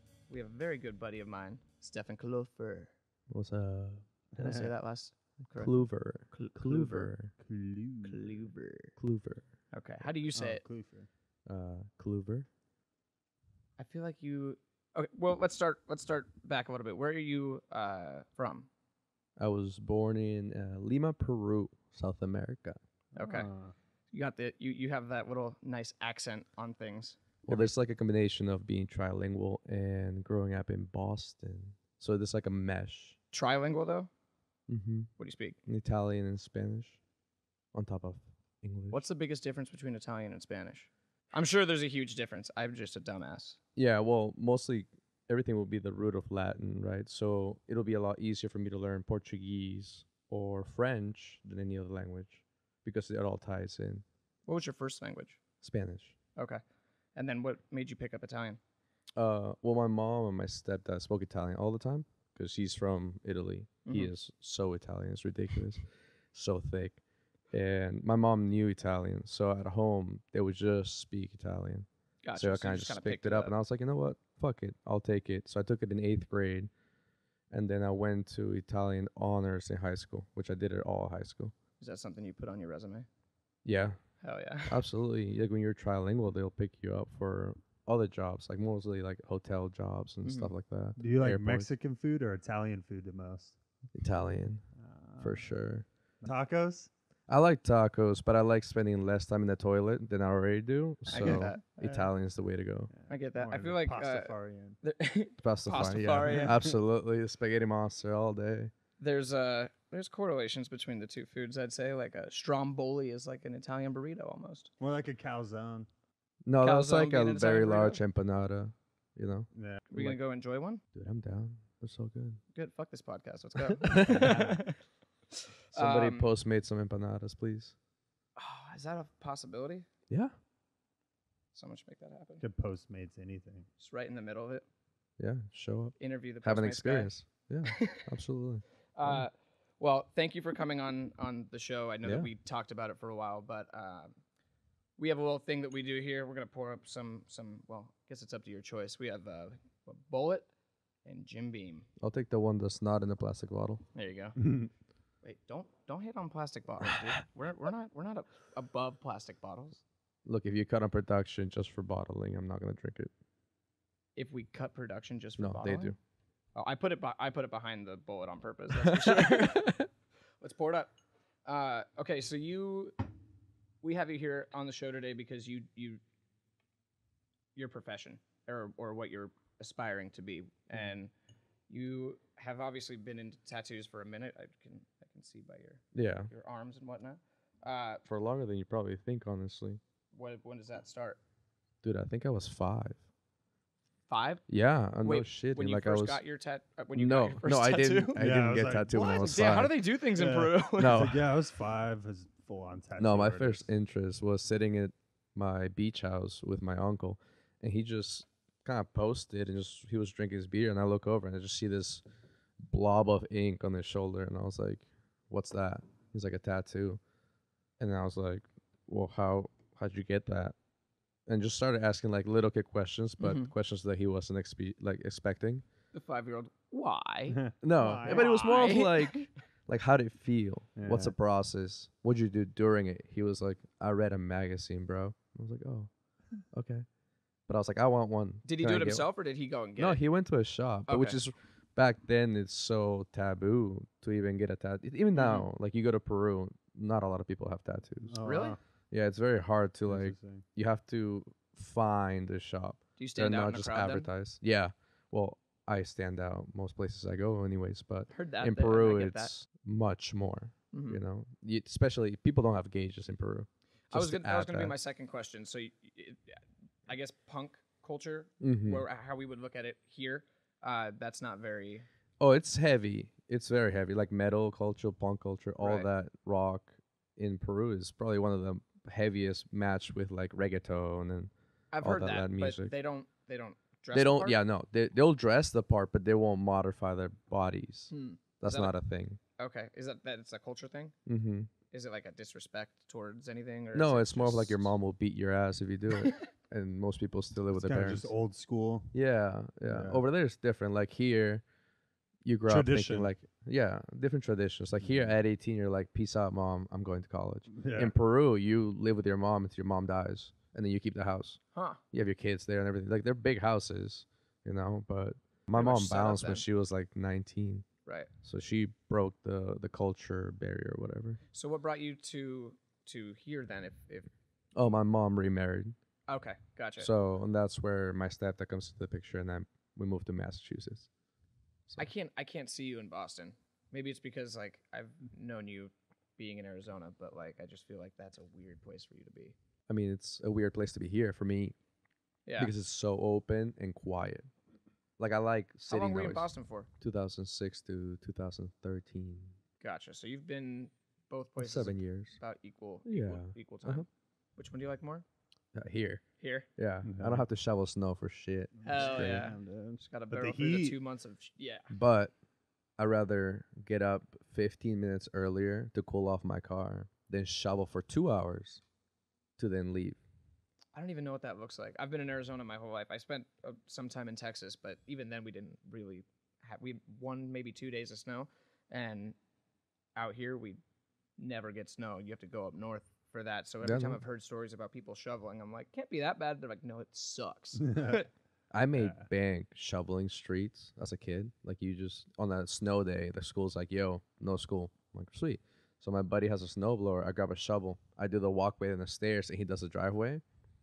we have a very good buddy of mine, Stefan Klofer. What's a Did I say that last? correct? Kluver? Cl- Kluver. Kluver. Kluver. Okay. How do you say it? Uh, Kluver. I feel like you. Okay. Well, let's start. Let's start back a little bit. Where are you uh, from? I was born in uh, Lima, Peru, South America. Okay. You got the. You you have that little nice accent on things. Well, there's like a combination of being trilingual and growing up in Boston. So there's like a mesh. Trilingual though. Mm-hmm. What do you speak? Italian and Spanish, on top of English. What's the biggest difference between Italian and Spanish? I'm sure there's a huge difference. I'm just a dumbass. Yeah, well, mostly everything will be the root of Latin, right? So it'll be a lot easier for me to learn Portuguese or French than any other language because it all ties in. What was your first language? Spanish. Okay. And then what made you pick up Italian? Uh, well, my mom and my stepdad spoke Italian all the time because he's from Italy. He Mhm. is so Italian, it's ridiculous, so thick. And my mom knew Italian, so at home they would just speak Italian. Gotcha. so I kind of just kinda picked it up, and I was like, you know what, fuck it, I'll take it. So I took it in eighth grade, and then I went to Italian honors in high school, which I did at all high school. Is that something you put on your resume? Yeah, Hell yeah. absolutely. Like when you're trilingual, they'll pick you up for other jobs, like mostly like hotel jobs and Mhm. stuff like that. Do you like Airports. Mexican food or Italian food the most? Italian for Uh, sure. Tacos? I like tacos, but I like spending less time in the toilet than I already do. I So get that. Italian's the way to go. I get that. More I of feel a like, uh, Pastafarian. there- Pastafari, yeah, Pastafari. absolutely. Spaghetti monster all day. there's uh there's correlations between the two foods. I'd say like a stromboli is like an Italian burrito almost. More like a calzone. No, that's Calzone like being a an very Italian burrito? large empanada. You know, Yeah. we gonna go enjoy one? dude, I'm down. They're so good. Good. Fuck this podcast. Let's go. Somebody Um, postmate some empanadas, please. oh, is that a possibility? Yeah, Someone should make that happen. Could Postmates anything. Just right in the middle of it. yeah. Show up, Interview the have an Postmates guy. experience. Yeah, absolutely. Uh, well, thank you for coming on on the show. I know Yeah. that we talked about it for a while, but um, we have a little thing that we do here. We're gonna pour up some some. Well, I guess it's up to your choice. We have uh, a Bulleit and Jim Beam. I'll take the one that's not in the plastic bottle. There you go. Wait, don't don't hit on plastic bottles, dude. we're we're not we're not a, above plastic bottles. Look, if you cut on production just for bottling, I'm not gonna drink it. If we cut production just for No, they do. Oh, I put it. Be- I put it behind the Bulleit on purpose. That's for sure. Let's pour it up. Uh, okay, so you, we have you here on the show today because you you, your profession or or what you're aspiring to be, and you have obviously been into tattoos for a minute. I can I can see by your Yeah, your arms and whatnot. Uh, for longer than you probably think, honestly. what when does that start? Dude, I think I was five. Five. Yeah, I'm Wait, no shit. when you like first I was. got your tat, uh, when you no, got your first no, I tattoo? didn't. I Yeah, I didn't was get like, tattooed when I What? was Damn, five. how do they do things in Yeah. Peru? No. Like, yeah, I was five. It was full on tattoo. No, my artist. first interest was sitting at my beach house with my uncle, and he just kind of posted and just he was drinking his beer, and I look over and I just see this blob of ink on his shoulder, and I was like, "What's that?" He's like, "A tattoo," and I was like, "Well, how how'd you get that?" And just started asking like little kid questions, but Mhm. questions that he wasn't expe- like expecting. the five year old. Why? No, Why? but it was more of Why? like, like how did it feel? What's Yeah. the process? What'd you do during it? He was like, I read a magazine, bro. I was like, oh, okay. But I was like, I want one. Did he Can do I it get himself or did he go and get one?" No, it? he went to a shop, but which Okay. is back then it's so taboo to even get a tattoo. Even Mhm. now, like you go to Peru, not a lot of people have tattoos. Oh, Really? wow. Yeah, it's very hard to like. You have to find a shop. Do you They're stand out not in the just crowd then? advertised. Yeah. Well, I stand out most places I go, anyways. But Heard that. in then, I Peru, get that. it's much more. Mhm. You know, you, especially people don't have gauges in Peru. I was gonna, that was going to be my second question. So, y- it, I guess punk culture, Mhm. where how we would look at it here, uh, that's not very. Oh, it's heavy. It's very heavy. Like metal culture, punk culture, all Right. that rock in Peru is probably one of the heaviest match with like reggaeton and I've all heard that that, loud but music. they don't. They don't. Dress they don't part? yeah no they they'll dress the part but they won't modify their bodies Hmm. That's that not a thing. Okay, is that that's a culture thing? Mm-hmm. Is it like a disrespect towards anything? Or is No, it it's more of like your mom will beat your ass if you do it, and most people still live with their parents. just old school. Yeah, yeah, Yeah. Over there, it's different. Like here, you grow up thinking like, yeah, different traditions. Like here Mhm. at 18, you're like, peace out, mom. I'm going to college. Yeah. In Peru, you live with your mom until your mom dies, and then you keep the house. Huh. You have your kids there and everything. Like they're big houses, you know. But my Pretty much mom set up bounced when then. she was like 19, Right. so she broke the the culture barrier or whatever. So what brought you to to here then? If if Oh, my mom remarried, okay, gotcha. so and that's where my stepdad comes to the picture, and then we moved to Massachusetts. So, I can't I can't see you in Boston. Maybe it's because like I've known you being in Arizona, but like I just feel like that's a weird place for you to be. I mean, it's a weird place to be here for me Yeah. because it's so open and quiet. Like I like sitting. How long were you in. Boston for? 2006 to 2013. Gotcha. So you've been both places Seven years. about equal Yeah. equal, equal time. Uh-huh. Which one do you like more? Uh, here. Here. Yeah. I don't have to shovel snow for shit. Hell great. yeah. Damn, dude. Just got to But the barrel through the heat- two months of sh- yeah. But I'd rather get up 15 minutes earlier to cool off my car than shovel for two hours to then leave. I don't even know what that looks like. I've been in Arizona my whole life. I spent uh, some time in Texas, but even then we didn't really have we had one maybe two days of snow, and out here we never get snow. You have to go up north for that. So every Yeah, time no. I've heard stories about people shoveling, I'm like, can't be that bad. They're like, no, it sucks. I made Yeah. bank shoveling streets as a kid. Like you just on that snow day, the school's like, "Yo, no school." I'm like, "Sweet." So my buddy has a snowblower. I grab a shovel. I do the walkway and the stairs, and he does the driveway.